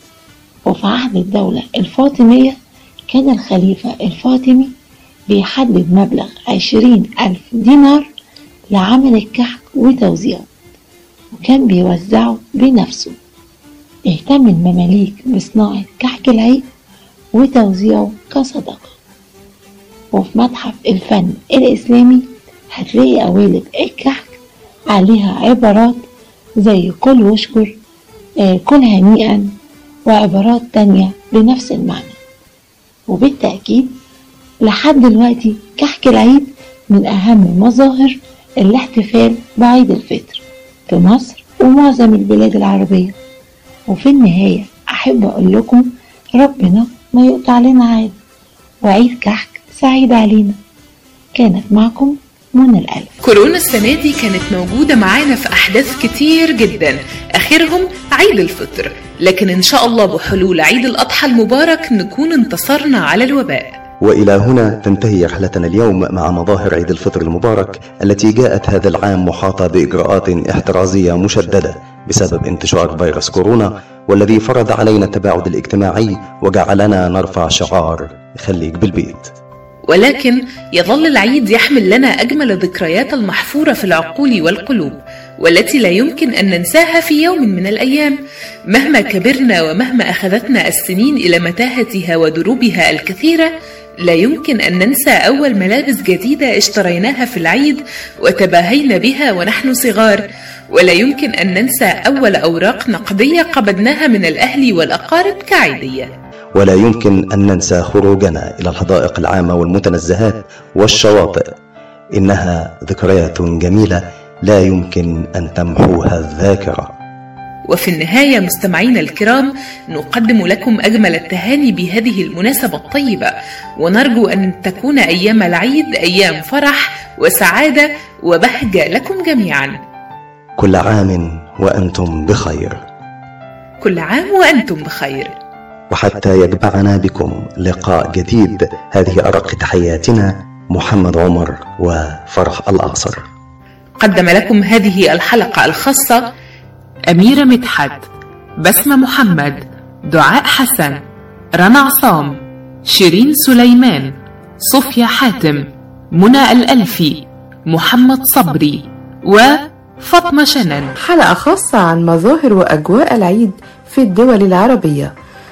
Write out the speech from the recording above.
وفي عهد الدولة الفاطمية كان الخليفة الفاطمي بيحدد مبلغ عشرين ألف دينار لعمل الكحك وتوزيعه وكان بيوزعه بنفسه. اهتم المماليك بصناعة كحك العيد وتوزيعه كصدقة. وفي متحف الفن الإسلامي هتلاقي قوالب الكحك عليها عبارات زي كل واشكر آه كل هنيئا وعبارات تانية بنفس المعنى. وبالتأكيد لحد دلوقتي كحك العيد من أهم مظاهر الاحتفال بعيد الفطر في مصر ومعظم البلاد العربية. وفي النهاية أحب أقول لكم ربنا ما يقطع لنا عاد وعيد كحك سعيد علينا. كانت معكم منى الألف. كورونا السنة دي كانت موجودة معانا في أحداث كتير جدا. آخرهم عيد الفطر. لكن إن شاء الله بحلول عيد الأضحى المبارك نكون انتصرنا على الوباء. وإلى هنا تنتهي رحلتنا اليوم مع مظاهر عيد الفطر المبارك التي جاءت هذا العام محاطة بإجراءات احترازية مشددة بسبب انتشار فيروس كورونا والذي فرض علينا التباعد الاجتماعي وجعلنا نرفع شعار خليك بالبيت. ولكن يظل العيد يحمل لنا أجمل الذكريات المحفورة في العقول والقلوب والتي لا يمكن أن ننساها في يوم من الأيام. مهما كبرنا ومهما أخذتنا السنين إلى متاهتها ودروبها الكثيرة لا يمكن أن ننسى أول ملابس جديدة اشتريناها في العيد وتباهينا بها ونحن صغار. ولا يمكن أن ننسى أول أوراق نقدية قبضناها من الأهل والأقارب كعيدية. ولا يمكن أن ننسى خروجنا إلى الحدائق العامة والمتنزهات والشواطئ. إنها ذكريات جميلة لا يمكن أن تمحوها الذاكرة. وفي النهاية مستمعينا الكرام نقدم لكم أجمل التهاني بهذه المناسبة الطيبة. ونرجو أن تكون أيام العيد أيام فرح وسعادة وبهجة لكم جميعا. كل عام وأنتم بخير. كل عام وأنتم بخير. وحتى يجمعنا بكم لقاء جديد. هذه أرق تحياتنا محمد عمر وفرح الاعصر قدم لكم هذه الحلقة الخاصة أميرة مدحت بسمة محمد دعاء حسن رنا عصام شيرين سليمان صوفيا حاتم منى الألفي محمد صبري وفاطمة شنن. حلقة خاصة عن مظاهر وأجواء العيد في الدول العربية